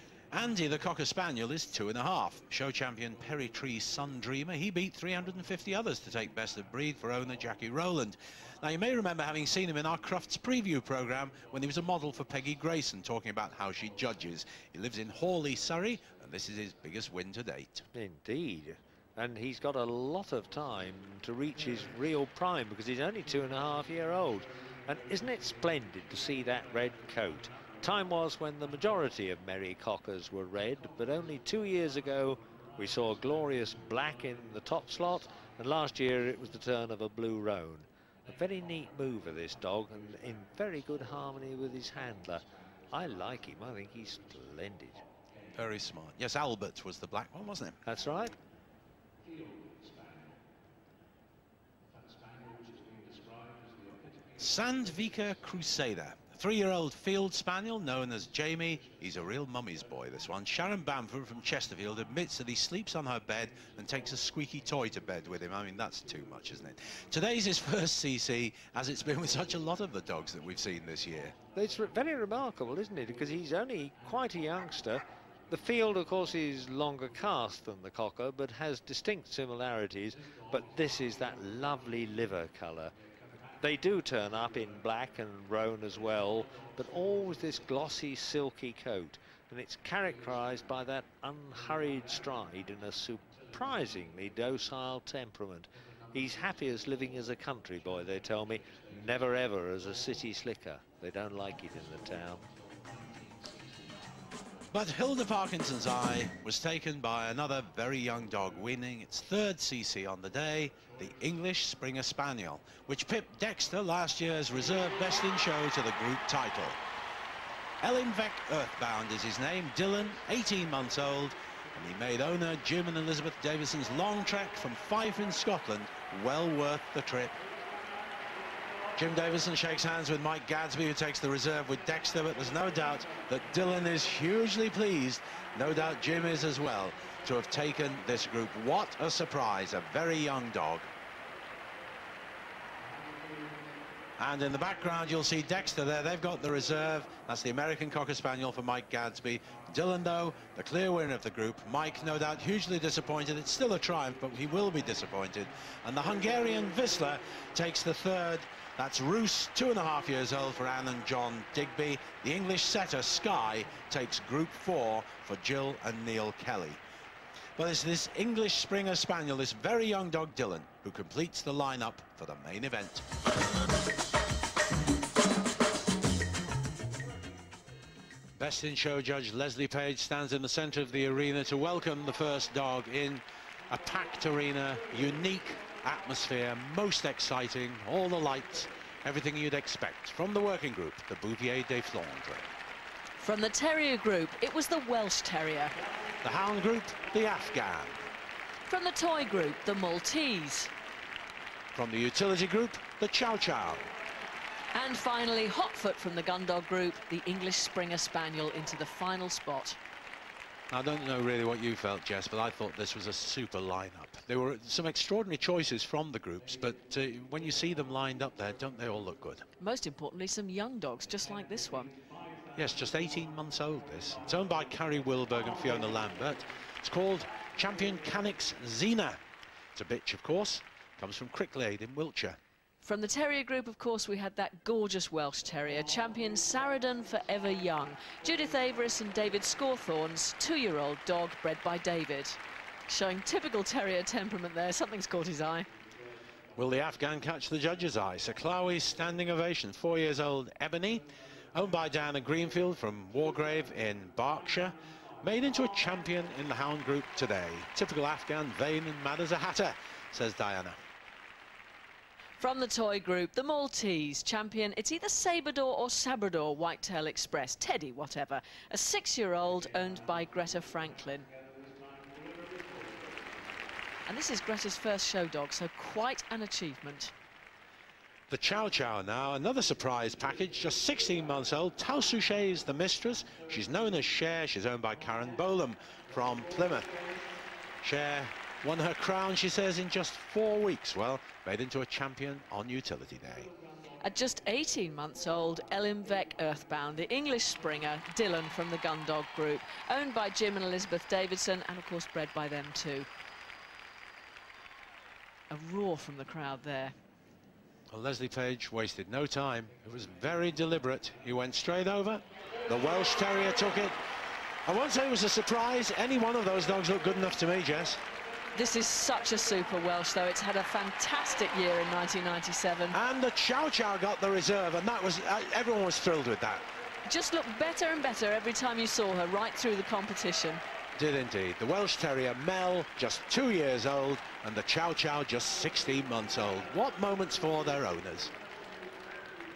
Andy, the Cocker Spaniel, is two and a half. Show champion Perry Tree Sun Dreamer, he beat 350 others to take best of breed for owner Jackie Rowland. Now, you may remember having seen him in our Crufts preview programme when he was a model for Peggy Grayson, talking about how she judges. He lives in Hawley, Surrey, and this is his biggest win to date. Indeed. And he's got a lot of time to reach his real prime because he's only two and a half year old. And isn't it splendid to see that red coat? Time was when the majority of Merry Cockers were red, but only two years ago we saw a glorious black in the top slot, and last year it was the turn of a blue roan. A very neat mover, this dog, and in very good harmony with his handler. I like him. I think he's splendid. Very smart. Yes, Albert was the black one, wasn't it? That's right. Sandvika Crusader. Three-year-old field spaniel known as Jamie. He's a real mummy's boy, this one. Sharon Bamford from Chesterfield admits that he sleeps on her bed and takes a squeaky toy to bed with him. I mean, that's too much, isn't it? Today's his first CC, as it's been with such a lot of the dogs that we've seen this year. It's very remarkable, isn't it? Because he's only quite a youngster. The field, of course, is longer cast than the cocker, but has distinct similarities. But this is that lovely liver colour. They do turn up in black and roan as well, but always this glossy, silky coat. And it's characterised by that unhurried stride and a surprisingly docile temperament. He's happiest living as a country boy, they tell me, never ever as a city slicker. They don't like it in the town. But Hilda Parkinson's eye was taken by another very young dog winning its third CC on the day, the English Springer Spaniel, which pipped Dexter last year's reserve best in show to the group title. Elinvec Earthbound is his name, Dylan, 18 months old, and he made owner Jim and Elizabeth Davison's long trek from Fife in Scotland well worth the trip. Jim Davison shakes hands with Mike Gadsby, who takes the reserve with Dexter, but there's no doubt that Dylan is hugely pleased. No doubt Jim is as well to have taken this group. What a surprise, a very young dog. And in the background, you'll see Dexter there. They've got the reserve. That's the American Cocker Spaniel for Mike Gadsby. Dylan, though, the clear winner of the group. Mike, no doubt, hugely disappointed. It's still a triumph, but he will be disappointed. And the Hungarian Vizsla takes the third. That's Roos, two and a half years old for Anne and John Digby. The English setter, Sky, takes group four for Jill and Neil Kelly. Well, it's this English Springer Spaniel, this very young dog Dylan, who completes the lineup for the main event. Best in Show judge Leslie Page stands in the centre of the arena to welcome the first dog in a packed arena, unique atmosphere, most exciting, all the lights, everything you'd expect from the working group, the Bouvier des Flandres. From the Terrier group, it was the Welsh Terrier. The Hound group, the Afghan. From the Toy group, the Maltese. From the Utility group, the Chow Chow. And finally, Hotfoot from the Gundog group, the English Springer Spaniel into the final spot. I don't know really what you felt, Jess, but I thought this was a super lineup. There were some extraordinary choices from the groups, but uh, when you see them lined up there, don't they all look good? Most importantly, some young dogs, just like this one. Yes, just 18 months old, this. It's owned by Carrie Wilberg and Fiona Lambert. It's called Champion Canucks Xena. It's a bitch, of course. Comes from Cricklade in Wiltshire. From the Terrier group, of course, we had that gorgeous Welsh Terrier, champion Saradon Forever Young. Judith Averis and David Scorthorne's two-year-old dog bred by David. Showing typical Terrier temperament there, something's caught his eye. Will the Afghan catch the judge's eye? Saklawi's standing ovation, four years old Ebony, owned by Diana Greenfield from Wargrave in Berkshire, made into a champion in the Hound group today. Typical Afghan, vain and mad as a hatter, says Diana. From the toy group, the Maltese champion, it's either Sabador or Sabrador Whitetail Express, Teddy, whatever, a six-year-old owned by Greta Franklin. And this is Greta's first show dog, so quite an achievement. The Chow Chow now, another surprise package, just 16 months old. Tao Suchet is the mistress. She's known as Cher. She's owned by Karen Bolam from Plymouth. Cher won her crown, she says, in just four weeks. Well, made into a champion on Utility Day. At just 18 months old, Ellen Vec Earthbound, the English Springer, Dylan from the Gundog Group, owned by Jim and Elizabeth Davidson, and of course bred by them too. A roar from the crowd there. Well, Leslie Page wasted no time. It was very deliberate. He went straight over. The Welsh Terrier took it. I won't say it was a surprise. Any one of those dogs looked good enough to me, Jess. This is such a super Welsh, though. It's had a fantastic year in 1997. And the Chow Chow got the reserve, and that was uh, everyone was thrilled with that. Just looked better and better every time you saw her, right through the competition. Did indeed. The Welsh Terrier, Mel, just two years old, and the Chow Chow, just 16 months old. What moments for their owners.